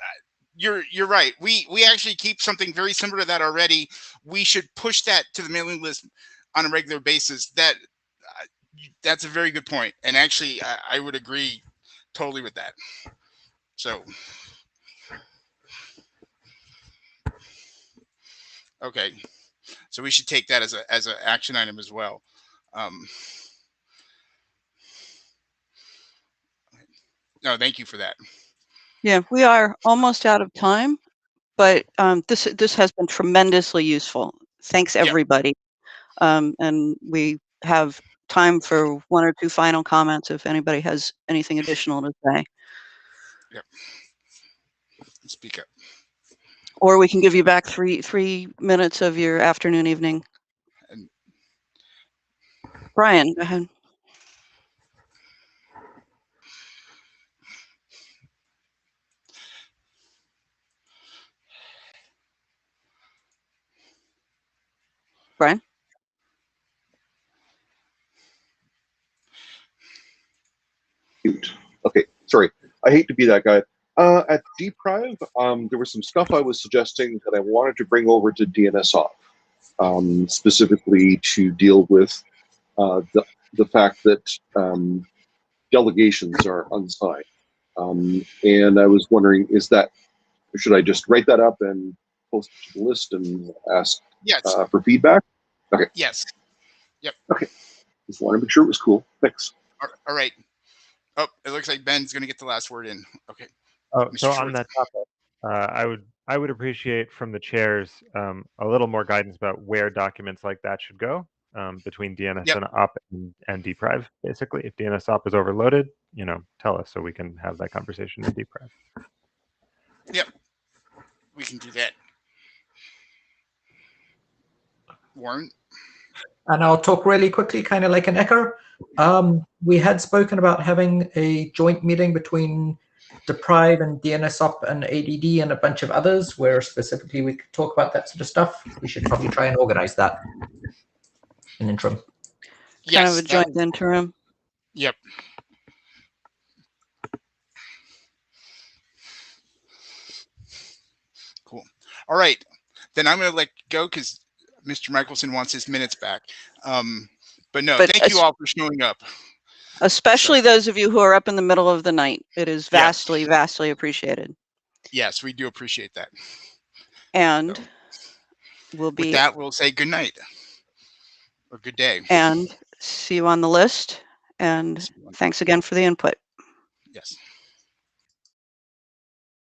you're you're right. We we actually keep something very similar to that already. We should push that to the mailing list on a regular basis. That uh, that's a very good point, and actually, I, I would agree totally with that. So. Okay, so we should take that as a as an action item as well. Um, no, thank you for that. Yeah, we are almost out of time, but um, this this has been tremendously useful. Thanks, everybody. Um, and we have time for one or two final comments if anybody has anything additional to say. Yep. Speak up. Or we can give you back three three minutes of your afternoon, evening. And- Brian, go ahead. Brian? Okay, sorry. I hate to be that guy. Uh, at DPRIVE, um, there was some stuff I was suggesting that I wanted to bring over to DNSOP, um, specifically to deal with uh, the, the fact that um, delegations are unsigned. Um, and I was wondering, is that, should I just write that up and post it to the list and ask Yes. uh, for feedback? Okay, Yes. Yep. Okay. Just wanted to make sure it was cool. Thanks. All- All right. Oh, it looks like Ben's going to get the last word in. Okay. Oh, Mr. so on that topic, uh, I would I would appreciate from the chairs um, a little more guidance about where documents like that should go um, between DNS Yep. and op and, and DPRIVE. Basically, if DNSOP is overloaded, you know, tell us so we can have that conversation in DPRIVE. Yep. We can do that. Warren. And I'll talk really quickly, kind of like an echo. Um, we had spoken about having a joint meeting between DPRIVE and DNSOP and ADD and a bunch of others where specifically we could talk about that sort of stuff. We should probably try and organize that in interim. Kind of a that- joint interim. Yep. Cool. All right. Then I'm going to let go because Mr. Michelson wants his minutes back. Um, but no, but thank you all for showing up. Especially so. those of you who are up in the middle of the night. It is vastly, vastly appreciated. Yes, we do appreciate that. And so, we'll be. With that, we'll say good night or good day. And see you on the list. And thanks again for the input. Yes.